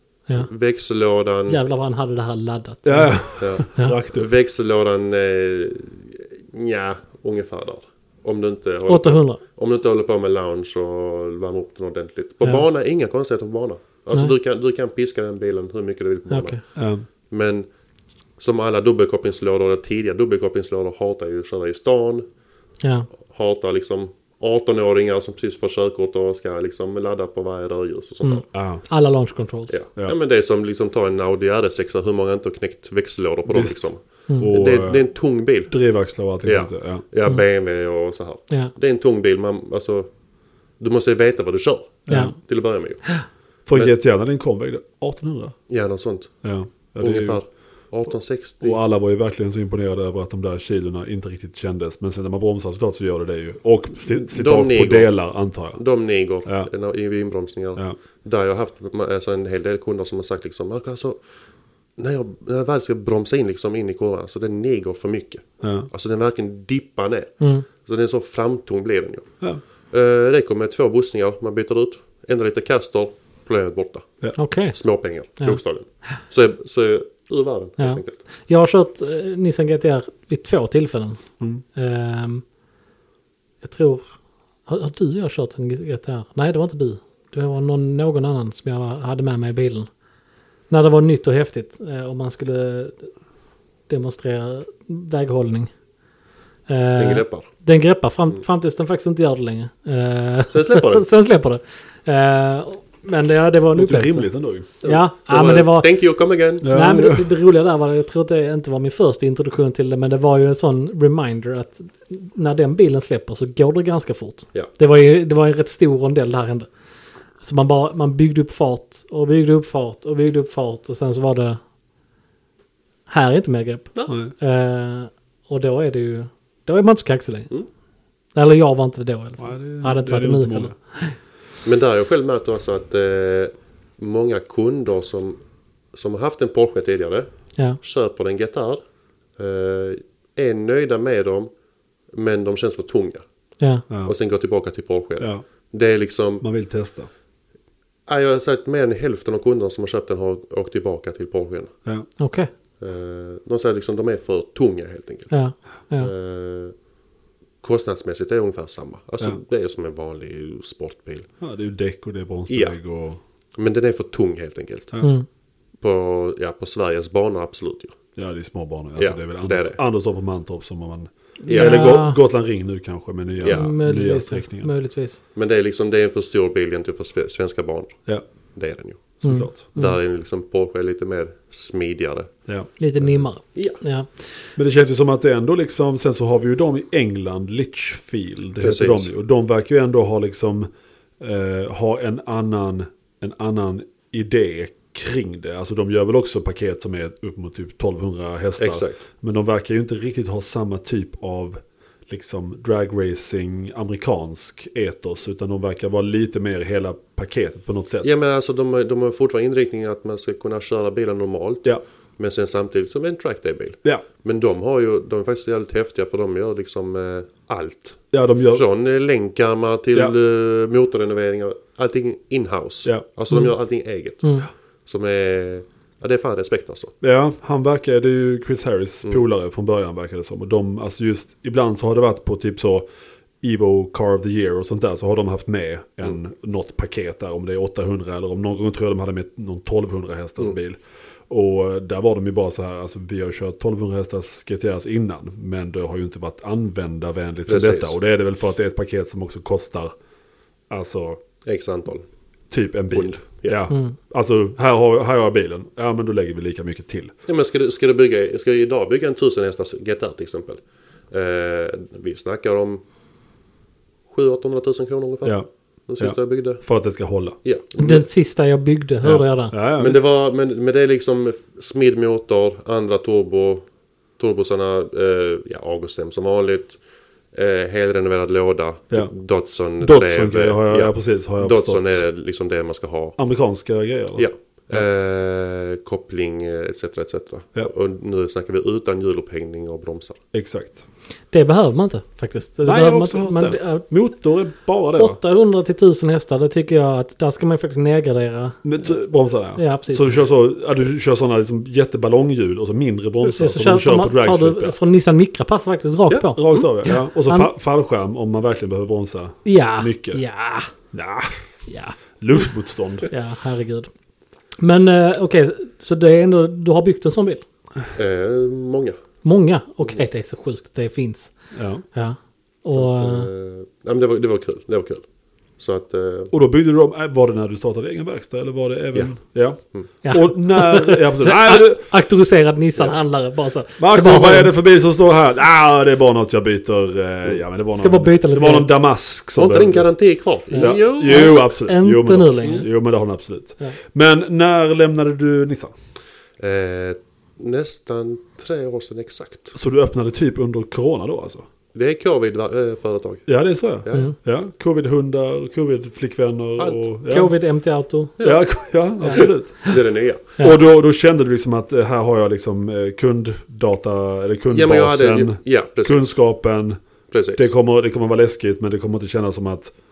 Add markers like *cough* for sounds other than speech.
ja. Mm. Växellådan. Jävlar vad han hade det här laddat. Ja, Ja. ja. Rakt upp. Växellådan, eh, ja, ungefär där. Om du inte håller 800. Om du inte håller på med lounge och värmer upp den ordentligt. På Ja. bana, inga konstigheter på bana. Alltså Nej. du kan, du kan piska den bilen hur mycket du vill på bana. Okej. Ja. Men som alla dubbelkopplingslådor, eller tidiga dubbelkopplingslådor hatar ju att köra i stan. Ja. Hatar liksom 18-åringar som precis får körkort och ska liksom ladda på varje rödljus och sånt Mm. där. Ja. Alla launch controls. Ja. Ja. Ja. men det är som liksom ta en Audi RS6, hur många har inte knäckt växellådor på dem Visst. liksom. Mm. Och eh, Det, är- det är en tung bil. drivaxlar och allting. Ja. sånt, Ja. Mm. Ja, BMW och så här. Ja. Det är en tung bil, man, alltså, du måste ju veta vad du kör. Ja. Till att börja med ju. För Men- GTR när den kom vägde 1800. Ja, något sånt. Ja. Ja, det är ju- Ungefär. 1860. Och alla var ju verkligen så imponerade över att de där kilorna inte riktigt kändes. Men sen när man bromsar såklart så gör det det ju. Och sli- slitage på negor. delar antar jag. De neger Ja. ja. i inbromsningar. Ja. Där jag har haft alltså, en hel del kunder som har sagt liksom. "Marco, Alltså, när, jag, när jag väl ska bromsa in liksom, in i kurvan. Så den neger för mycket. Ja. Mm. Alltså den verkligen dippar ner. Så den är så framtung blir den ju. Ja. Eh, det kommer två bussningar man byter ut. Ändrar lite kastor. Problemet borta. Okej. Småpengar bokstavligen. Så, är- så är ur världen Ja. helt enkelt. Jag har kört eh, Nissan GTR vid två tillfällen. Ehm, jag tror... Har, har du och jag kört en GTR? Nej, det var inte du. Det var någon, någon annan som jag hade med mig i bilen. När det var nytt och häftigt eh, och man skulle demonstrera väghållning. Den Eh, greppar. Den greppar fram, fram tills den faktiskt inte gör det längre. Eh, Sen släpper den. sen släpper det. Eh, men det, ja, det var en Det låter upplevelse. rimligt ändå ju. Ja, Så, *laughs* ja, men det var... Thank you, come again. Ja, nej, men ja. det, det roliga där var, jag tror att det inte var min första introduktion till det, men det var ju en sån reminder att när den bilen släpper så går det ganska fort. Ja. Det var ju det var en rätt stor rondell det här hände. Så man, bara, man byggde upp fart och byggde upp fart och byggde upp fart och sen så var det... Här är inte mer grepp. Nej. Eh, och då är det ju... Då är man inte så kaxig längre. Mm. Eller jag var inte det då i alla fall. Nej, det- Hade inte det är varit nog nu inte många. heller. Men där har jag själv märkt alltså att eh, många kunder som, som har haft en Porsche tidigare Ja. köper en GTR, eh, är nöjda med dem, men de känns för tunga. Ja. Ja. Och sen går tillbaka till Porsche. ja, Det är liksom, man vill testa. ja, jag har sagt mer än hälften av kunderna som har köpt den har åkt tillbaka till Porsche. Ja. Okej. Eh, de säger liksom de är för tunga helt enkelt. Ja. Ja. Eh, kostnadsmässigt är det ungefär samma. Alltså Ja. det är som en vanlig sportbil. ja, det är ju däck och det är bromsbelägg och... Men den är för tung helt enkelt. Ja. Mm. På, ja, på Sveriges banor absolut ju. Ja, det är små banor. Alltså, Ja, det är väl det är Anders, det. Anderstorp och Mantorp som man... Ja. Eller Go- Gotland Ring nu kanske med nya, Ja. nya möjligtvis. sträckningar. möjligtvis. Men det är liksom det är en för stor bil egentligen för sve- svenska banor. Ja, Det är den ju. Mm. såklart. Där är liksom Porsche lite mer smidigare. Ja. Lite nimmare. Ja. Ja. Men det känns ju som att det ändå liksom, sen så har vi ju dem i England, Litchfield heter de Precis. ju. Och de verkar ju ändå ha liksom, eh, ha en annan, en annan idé kring det. Alltså de gör väl också paket som är upp mot typ 1200 hästar. Exakt. Men de verkar ju inte riktigt ha samma typ av liksom dragracing, amerikansk etos. Utan de verkar vara lite mer hela paketet på något sätt. Ja men alltså de, har- de har fortfarande inriktningen att man ska kunna köra bilen normalt. Ja, Men sen samtidigt som en trackday-bil. ja, Men de har ju, de är faktiskt jävligt häftiga för de gör liksom eh, allt. ja de gör... Från eh, länkarmar till Ja. eh, motorrenoveringar. Allting in-house. Ja. Mm. Alltså de gör allting eget. Som är... Ja det är fan respekt alltså. Ja, han verkar, det är ju Chris Harris Mm. polare från början verkar det som. Och de, alltså just, ibland så har det varit på typ så Evo Car of the Year och sånt där. Så har de haft med en, Mm. något paket där, om det är 800 eller om någon gång tror jag de hade med någon 1200 hästars Mm. bil. Och eh, där var de ju bara så här, alltså vi har kört 1200 hästars GTRs innan. Men det har ju inte varit användarvänligt som Precis. detta. Och det är det väl för att det är ett paket som också kostar, alltså X antal. typ en bil. Pund, ja. Ja, alltså här har, här har jag bilen. Ja, men då lägger vi lika mycket till. Ja, men ska, du, ska, du bygga, ska du idag bygga en 1000 hästars GTR till exempel. Eh, vi snackar om 700 000 kronor ungefär. Ja. Den sista Ja. jag byggde. För att det ska hålla. Ja. Den sista jag byggde hörde jag där. Ja, ja, Men det var, men, men det är liksom smidd motor, andra turbo, turbosarna, eh, ja Augustem som vanligt. Eh, helrenoverad låda, Ja. Dodson, Dodson drev, grejer har jag, ja. ja. precis, har jag Dodson förstått. är liksom det man ska ha. Amerikanska grejer? eller? Ja. Eh, koppling eh, etc. etc. Ja. Och nu snackar vi utan hjulupphängning och bromsar. Exakt. Det behöver man inte faktiskt. Det Nej, jag behöver har man också inte, hört men det. det är Motor är bara det va? 800 till 1000 hästar, det tycker jag att där ska man faktiskt nedgradera. Men t- Bromsar ja. Ja, precis. Så du kör, så, ja, du kör sådana liksom jätteballongljud och så mindre bromsar Precis, som du kör på man- tar dragstrip. du från Nissan Micra passar faktiskt rakt Ja, på. Mm. rakt av ja. ja. Och så Han- fa- fallskärm om man verkligen behöver bromsa. Ja, Mycket. ja, Ja. ja, *laughs* Luftmotstånd. ja, herregud. Men eh, okej, så det är ändå, du har byggt en sån bil? Eh, många. Många? Okej, Mm. det är så sjukt att det finns. ja. Ja. Så Och, att, eh, nej, men det, var, det var kul. Det var kul. Så att eh, Och då byggde du om, äh, var det när du startade egen verkstad eller var det även? Ja. ja. Och *laughs* när, ja precis. Nej, A- du, auktoriserad Nissan-handlare bara så. Marco, Ska bara- vad är det för bil som står här? Ah, det är bara något jag byter. Eh, ja, men det var Ska någon, bara byta lite Det var grann. någon damask. har inte den- din garanti kvar? Ja. Jo, absolut. Inte jo, men nu då- längre. Jo, men det har den absolut. Ja. Men när lämnade du Nissan? Eh, nästan tre år sedan exakt. Så du öppnade typ under corona då alltså? Det är Eh, covid-företag. Ja, det är så. Ja. Ja. Mm. Ja, covid-hundar, covid-flickvänner Allt. och... Ja. Covid, MT-auto. Ja, ja, absolut. Det är det nya. Ja. Och då, då kände du liksom att eh, här har jag liksom eh, kunddata, eller Ja, men jag kundbasen, hade, ja precis. kunskapen. precis. Det kommer, det kommer vara läskigt, men det kommer inte kännas som att...